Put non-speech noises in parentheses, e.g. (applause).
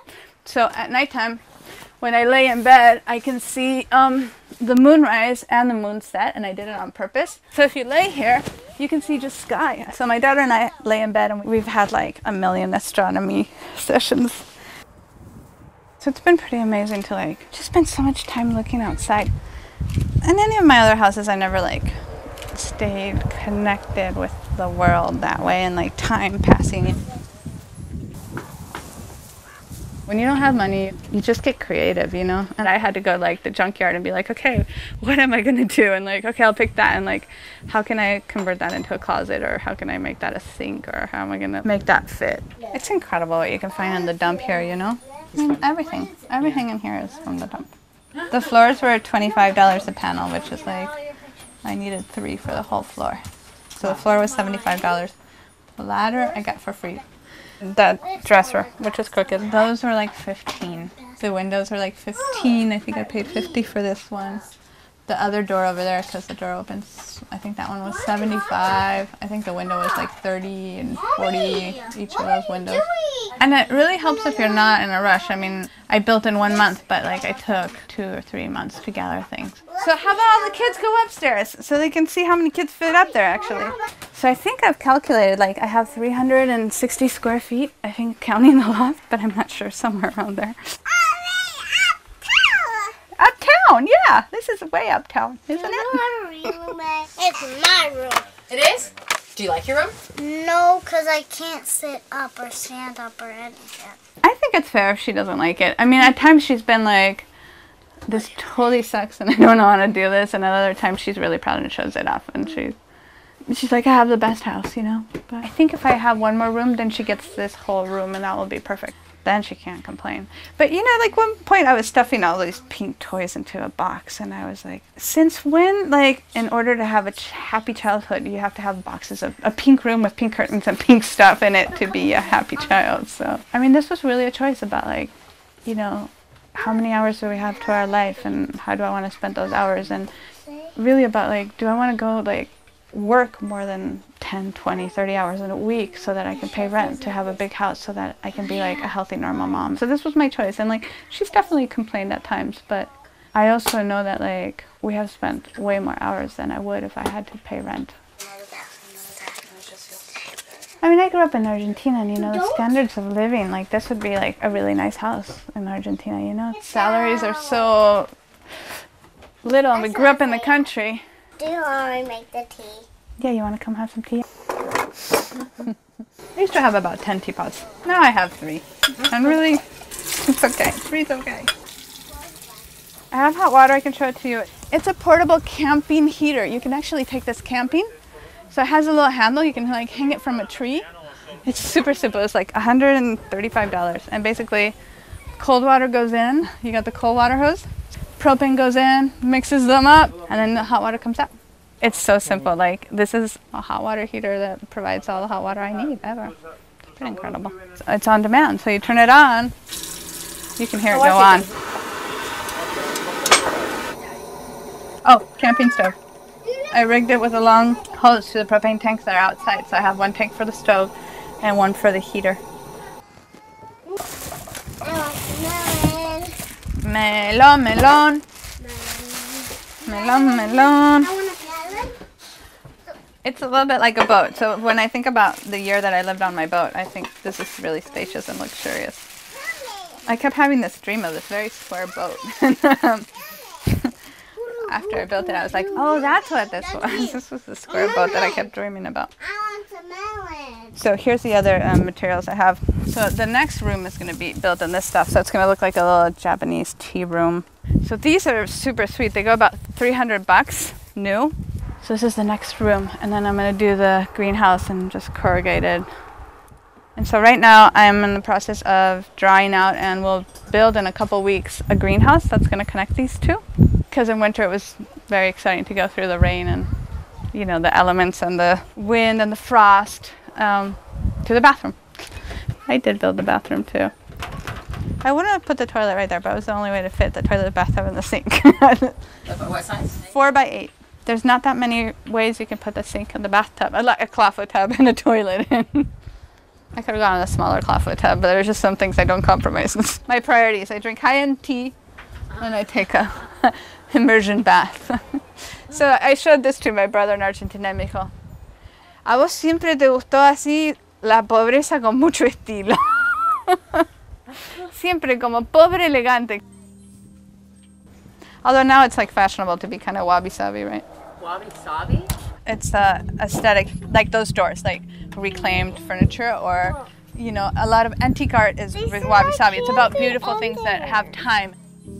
So at nighttime, when I lay in bed, I can see um, the moonrise and the moon set, and I did it on purpose. So if you lay here, you can see just sky. So my daughter and I lay in bed, and we've had like a million astronomy (laughs) sessions. So it's been pretty amazing to like just spend so much time looking outside. In any of my other houses, I never like stayed connected with the world that way and like time passing. When you don't have money, you just get creative, you know? And I had to go like the junkyard and be like, okay, what am I gonna do? And like, okay, I'll pick that and like, how can I convert that into a closet or how can I make that a sink or how am I gonna make that fit? It's incredible what you can find in the dump here, you know? I mean, mm-hmm. everything, everything in here is from the dump. (gasps) The floors were $25 a panel, which is like, I needed three for the whole floor. So the floor was $75. The ladder I got for free. That dresser, which is crooked, those were like 15. The windows were like 15. I think I paid 50 for this one. The other door over there, because the door opens, I think that one was 75. I think the window was like 30 and 40, each of those windows. And it really helps if you're not in a rush. I mean, I built in one month, but like I took two or three months to gather things. So how about all the kids go upstairs so they can see how many kids fit up there actually. So I think I've calculated like I have 360 square feet, I think counting the loft, but I'm not sure, somewhere around there. Uptown, yeah. This is way uptown, isn't it? It's my room. It is? Do you like your room? No, because I can't sit up or stand up or anything. I think it's fair if she doesn't like it. I mean, at times she's been like, this totally sucks and I don't want to do this. And at other times she's really proud and shows it off. And she, she's like, I have the best house, you know? But I think if I have one more room, then she gets this whole room and that will be perfect. Then she can't complain. But you know, like one point I was stuffing all these pink toys into a box and I was like, since when, like, in order to have a ch- happy childhood, you have to have boxes of a pink room with pink curtains and pink stuff in it to be a happy child. So, I mean, this was really a choice about like, you know, how many hours do we have to our life and how do I want to spend those hours? And really about like, do I want to go like work more than 10, 20, 30 hours in a week so that I can pay rent to have a big house so that I can be like a healthy, normal mom. So this was my choice. And like, she's definitely complained at times, but I also know that like we have spent way more hours than I would if I had to pay rent. I mean, I grew up in Argentina, and you know, the standards of living, like this would be like a really nice house in Argentina, you know? Salaries are so little, and we grew up in the country. Do you want to make the tea? Yeah, you want to come have some tea? (laughs) I used to have about 10 teapots. Now I have three. And really, it's okay. Three's okay. I have hot water. I can show it to you. It's a portable camping heater. You can actually take this camping. So it has a little handle. You can like hang it from a tree. It's super simple. It's like $135. And basically, cold water goes in. You got the cold water hose. Propane goes in, mixes them up, and then the hot water comes out. It's so simple. Like this is a hot water heater that provides all the hot water I need ever. Pretty incredible. It's on demand. So you turn it on, you can hear it oh, go on. Oh, camping stove. I rigged it with a long hose to the propane tanks that are outside. So I have one tank for the stove and one for the heater. I want melon. Melon, melon, melon, melon. I want a melon. It's a little bit like a boat. So when I think about the year that I lived on my boat, I think this is really spacious and luxurious. I kept having this dream of this very square boat. (laughs) Um, After I built it, I was like, oh, that's what this was. This was the square boat that I kept dreaming about. I want a melon. So here's the other um, materials I have. So the next room is going to be built in this stuff. So it's going to look like a little Japanese tea room. So these are super sweet. They go about 300 bucks new. So this is the next room. And then I'm going to do the greenhouse and just corrugated. And so right now I'm in the process of drying out and we'll build in a couple weeks a greenhouse that's going to connect these two. Because in winter it was very exciting to go through the rain and you know the elements and the wind and the frost um, to the bathroom. I did build the bathroom too. I wouldn't have put the toilet right there, but it was the only way to fit the toilet, bathtub, and the sink. What size? Four by eight. There's not that many ways you can put the sink and the bathtub, like a clawfoot tub and a toilet in. I could have gone on a smaller clawfoot tub, but there's just some things I don't compromise. My priorities: I drink high-end tea, and I take a (laughs) immersion bath. (laughs) so I showed this to my brother in Argentina y me dijo, a vos siempre te gustó así la pobreza con mucho estilo. siempre como pobre elegante. Although now it's like fashionable to be kind of wabi-sabi, right? Wabi sabi? It's uh, aesthetic, like those doors, like reclaimed furniture or, you know, a lot of antique art is These wabi-sabi. It's about beautiful things that have time.